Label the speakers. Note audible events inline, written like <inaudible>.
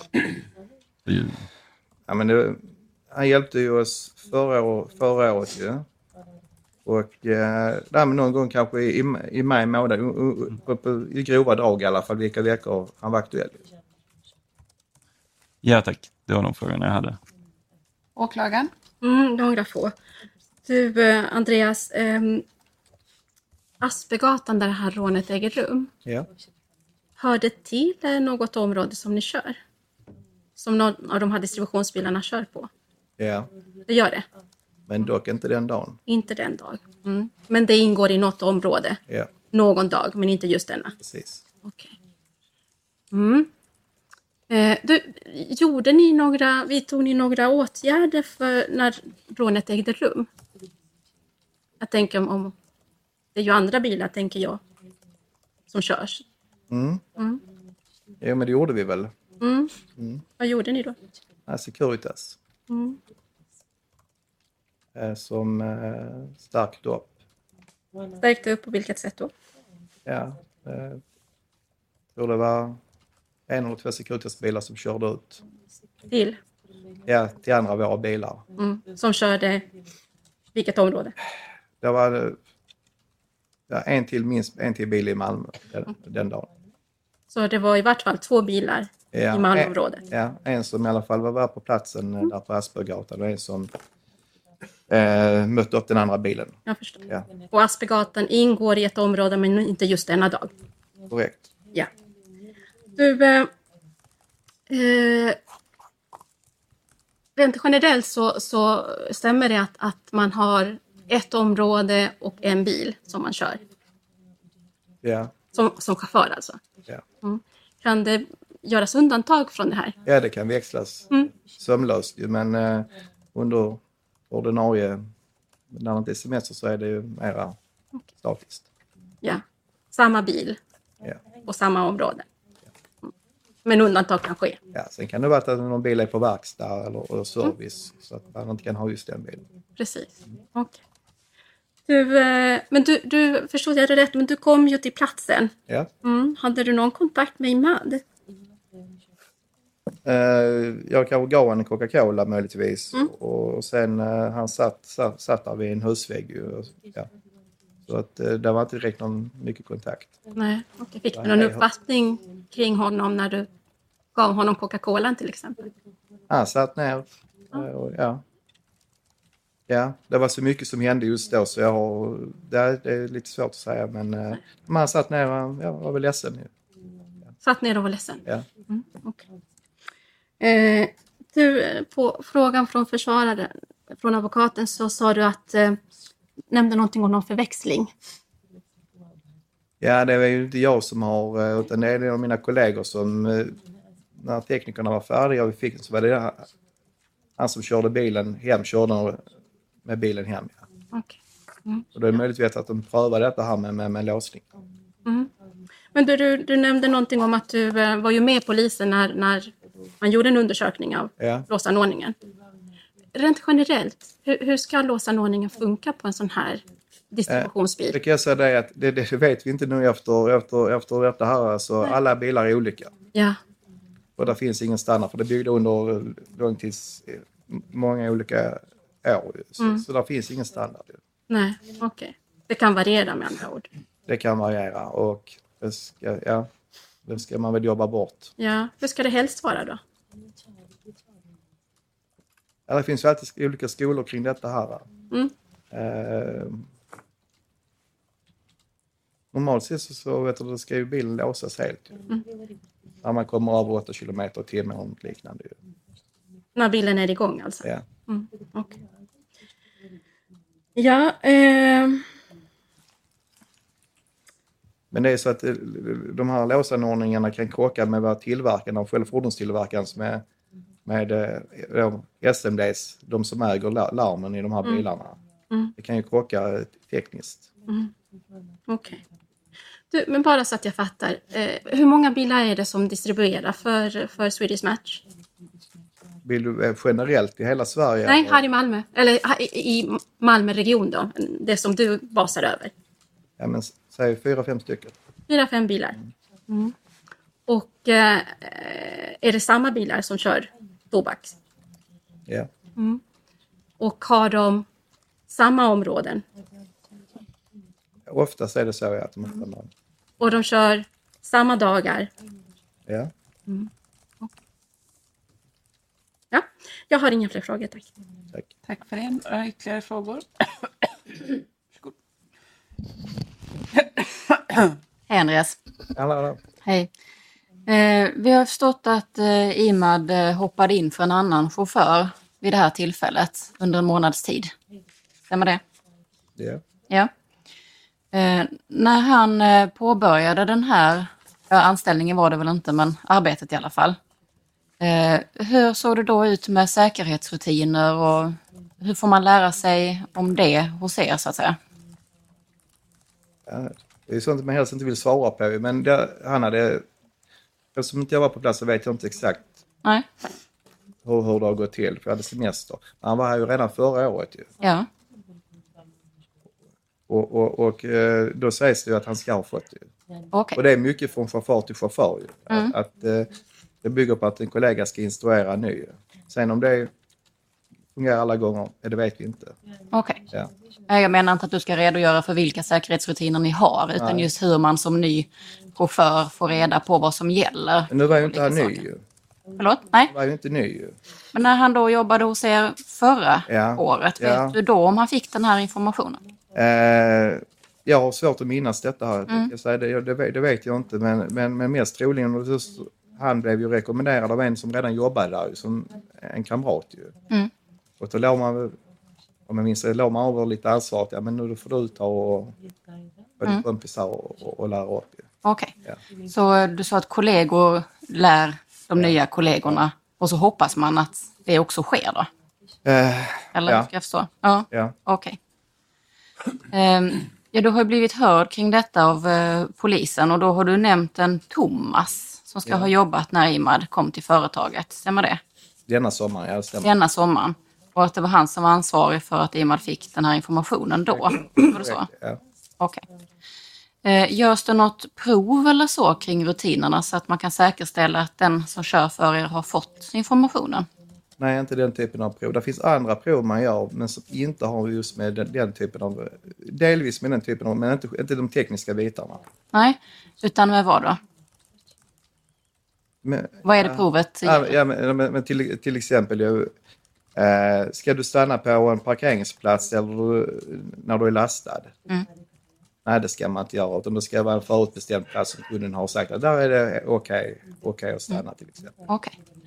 Speaker 1: för
Speaker 2: Ja, men det, han hjälpte ju oss förra, år, förra året ju. Och eh, där någon gång kanske i, i maj månad, på- i grova drag i alla fall, vilka veckor han var aktuell.
Speaker 1: Ja tack, det var de frågorna jag hade.
Speaker 3: Åklagaren?
Speaker 4: Mm, några få. Du, eh, Andreas. ehm, Aspegatan där det här rånet äger rum.
Speaker 2: Ja.
Speaker 4: Hör det till eh, något område som ni kör? Som någon av de här distributionsbilarna kör på?
Speaker 2: Ja,
Speaker 4: Det gör det?
Speaker 2: men dock inte den dagen.
Speaker 4: Inte den dag. Mm. Men det ingår i något område?
Speaker 2: Ja,
Speaker 4: Någon dag, men inte just denna?
Speaker 2: precis.
Speaker 4: Okej. Mm. Eh, du, gjorde ni några, vidtog ni några åtgärder för när rånet ägde rum? Jag tänker om, om det är ju andra bilar, tänker jag, som körs.
Speaker 2: Mm.
Speaker 4: Mm.
Speaker 2: Jo, men det gjorde vi väl.
Speaker 4: Mm. Vad gjorde ni då?
Speaker 2: Ja, Securitas.
Speaker 4: Mm.
Speaker 2: Eh, som eh, stärkte upp.
Speaker 4: Stärkte upp på vilket sätt då?
Speaker 2: Ja, eh, tror det var en eller två Securitas-bilar som körde ut
Speaker 4: Till?
Speaker 2: ja, till andra våra bilar.
Speaker 4: Mm. Som körde vilket område?
Speaker 2: Det var ja, en till, minst en till bil i Malmö den, den dagen.
Speaker 4: Så det var i vart fall två bilar
Speaker 2: Ja,
Speaker 4: i Malmöområdet.
Speaker 2: Ja, en som i alla fall var på platsen eh, där på Aspergatan och en som eh, mötte upp den andra bilen.
Speaker 4: Jag förstår.
Speaker 2: Ja,
Speaker 4: Och Aspegatan ingår i ett område, men inte just denna dag.
Speaker 2: korrekt.
Speaker 4: Ja. Du, eh, eh, rent generellt så, så stämmer det att, att man har ett område och en bil som man kör.
Speaker 2: Ja,
Speaker 4: Som, som chaufför alltså.
Speaker 2: ja.
Speaker 4: Mm. Kan det göras undantag från det här?
Speaker 2: ja, det kan växlas
Speaker 4: Mm.
Speaker 2: sömlöst ju, men eh, under ordinarie, när det inte är semester så är det ju mera statiskt.
Speaker 4: Ja. Samma bil
Speaker 2: Ja.
Speaker 4: och samma område. Mm. Men undantag kan ske.
Speaker 2: Ja, sen kan det vara att någon bil är på verkstad eller, eller service så att man inte kan ha just den bilen.
Speaker 4: Precis. Okej. Du, eh, men du, du förstod jag det rätt, men du kom ju till platsen.
Speaker 2: Ja.
Speaker 4: Mm. Hade du någon kontakt med Imad?
Speaker 2: Eh, jag kanske gav honom en Coca-Cola möjligtvis.
Speaker 4: Mm.
Speaker 2: Och sen eh, han satt, satt, satt där vid en husvägg. och- Ja. Så att eh, det var inte direkt någon mycket kontakt.
Speaker 4: Nej. Okay. Fick du någon uppfattning kring honom när du gav honom Coca-Cola till exempel?
Speaker 2: Han satt ner. Och, ja. ja, det var så mycket som hände just då så jag har, det, är, lite svårt att säga men, han satt ner och jag var väl ledsen. ju.
Speaker 4: Satt ner och var ledsen?
Speaker 2: Ja.
Speaker 4: Mm, okej. Eh, du, på frågan från försvararen, från advokaten, så sa du att eh, nämnde någonting om någon förväxling.
Speaker 2: Ja, det var ju inte jag som har, eh, utan det är en av mina kollegor som, eh, när teknikerna var färdiga och vi fick så var det han som körde bilen hem, körde med bilen hem. Ja.
Speaker 4: Okej.
Speaker 2: Och då är det möjligtvis att de prövar detta här med, med, med låsning.
Speaker 4: Mm. Men du, du, du nämnde någonting om att du eh, var ju med polisen när, när man gjorde en undersökning av
Speaker 2: Ja.
Speaker 4: låsanordningen. Rent generellt, hur, hur ska låsanordningen funka på en sån här distributionsbil?
Speaker 2: Det kan jag säga det att det, det vet vi inte nu efter, efter, efter detta här. Alltså, alla bilar är olika.
Speaker 4: Ja,
Speaker 2: Och det finns ingen standard för det byggde under långtids, många olika år. Så, så det finns ingen standard.
Speaker 4: nej, okej. Det kan variera med andra ord.
Speaker 2: Det kan variera och ska, ja, det ska man väl jobba bort.
Speaker 4: Ja, hur ska det helst vara då?
Speaker 2: Ja, det finns ju alltid olika skolor kring detta här.
Speaker 4: Mm.
Speaker 2: Eh, normalt sett så, så vet du, ska ju bilen låsas helt.
Speaker 4: Mm.
Speaker 2: När man kommer över 8 kilometer i timmen och liknande.
Speaker 4: När bilen är igång alltså?
Speaker 2: Ja.
Speaker 4: Mm, okej. Ja, eh,
Speaker 2: Men det är så att eh, de här låsanordningarna kan krocka med vad tillverkarna, själva fordonstillverkaren som är med eh, de SMDs, de som äger la- larmen i de här bilarna.
Speaker 4: Mm.
Speaker 2: Det kan ju krocka eh, tekniskt.
Speaker 4: okej. Du, men bara så att jag fattar. Eh, hur många bilar är det som distribuerar för, för Swedish Match?
Speaker 2: Vill du generellt i hela Sverige?
Speaker 4: Nej, här i Malmö. Eller i, i Malmö region då. Det som du basar över.
Speaker 2: Ja, men säg fyra, fem stycken.
Speaker 4: Fyra, fem bilar. Mm. Och eh, är det samma bilar som kör tobak?
Speaker 2: Ja.
Speaker 4: Och har de samma områden?
Speaker 2: Oftast är det så att de har samma.
Speaker 4: Och de kör samma dagar?
Speaker 2: Ja.
Speaker 4: Ja, jag har inga fler frågor tack.
Speaker 2: Tack.
Speaker 3: Tack för det. Några ytterligare frågor? Varsågod. <clears throat>
Speaker 5: Hej Andreas.
Speaker 2: Alla, alla.
Speaker 5: Hej. Eh, vi har förstått att eh, Imad eh, hoppade in för en annan chaufför vid det här tillfället under en månads tid. Stämmer det?
Speaker 2: Ja.
Speaker 5: Ja. Eh, när han eh, påbörjade den här, ja, anställningen var det väl inte, men arbetet i alla fall. Eh, hur såg det då ut med säkerhetsrutiner och hur får man lära sig om det hos er så att säga?
Speaker 2: Det är sånt man helst inte vill svara på. Men det, han hade... Eftersom inte jag var på plats så vet jag inte exakt
Speaker 5: Nej?
Speaker 2: hur, hur det har gått till. För jag hade semester. Men Han var här ju redan förra året ju.
Speaker 5: Ja.
Speaker 2: Och, och, och eh, då sägs det ju att han ska ha fått det.
Speaker 5: Okej.
Speaker 2: Och det är mycket från chaufför till chaufför. Ju. Att, att, eh, det bygger på att en kollega ska instruera en ny. Sen om det fungerar alla gånger, det vet vi inte.
Speaker 5: Okej.
Speaker 2: Ja.
Speaker 5: Nej, Jag menar inte att du ska redogöra för vilka säkerhetsrutiner ni har, utan
Speaker 2: Nej.
Speaker 5: just hur man som ny chaufför får reda på vad som gäller.
Speaker 2: Men nu var ju inte han ny ju.
Speaker 5: Förlåt? Nej,
Speaker 2: Han var ju inte ny ju.
Speaker 5: men när han då jobbade hos er förra
Speaker 2: Ja.
Speaker 5: året,
Speaker 2: Ja.
Speaker 5: vet du då om han fick den här informationen?
Speaker 2: Eh, jag har svårt att minnas detta här.
Speaker 5: Mm.
Speaker 2: Jag det, det, vet- det vet jag inte, men, men, men mest troligen. Han blev ju rekommenderad av en som redan jobbade där, som en kamrat. Ju.
Speaker 5: Mm.
Speaker 2: Och då låg man, om jag minns det, låg man över lite ansvar. att, Ja, men nu får du ta och vara
Speaker 5: Mm.
Speaker 2: kompisar och, och, och lära upp.
Speaker 5: Okej.
Speaker 2: Ja.
Speaker 5: Så du sa att kollegor lär de nya kollegorna och så hoppas man att det också sker då?
Speaker 2: Eh,
Speaker 5: Eller
Speaker 2: Ja.
Speaker 5: ska jag förstå? Ja,
Speaker 2: ja.
Speaker 5: okej. Ehm, ja, du har blivit hörd kring detta av eh, polisen och då har du nämnt en Thomas som ska
Speaker 2: Ja.
Speaker 5: ha jobbat när Imad kom till företaget. Stämmer det?
Speaker 2: Denna sommar, ja det stämmer.
Speaker 5: Denna sommaren. Och att det var han som var ansvarig för att Imad fick den här informationen då. Var det så?
Speaker 2: Ja.
Speaker 5: Okej. Eh, görs det något prov eller så kring rutinerna så att man kan säkerställa att den som kör för er har fått informationen?
Speaker 2: Nej, inte den typen av prov. Det finns andra prov man gör, men som inte har just med den, den typen av... Delvis med den typen av, men inte, inte de tekniska bitarna.
Speaker 5: Nej, utan med vad då?
Speaker 2: Men,
Speaker 5: Vad är det provet
Speaker 2: Ja,
Speaker 5: gäller?
Speaker 2: ja, men, men till, till exempel, ju, eh, ska du stanna på en parkeringsplats eller när du är lastad?
Speaker 5: Mm.
Speaker 2: Nej, det ska man inte göra. Utan det ska vara en förutbestämd plats som kunden har sagt att där är det okej okej att stanna till exempel.
Speaker 5: Okej.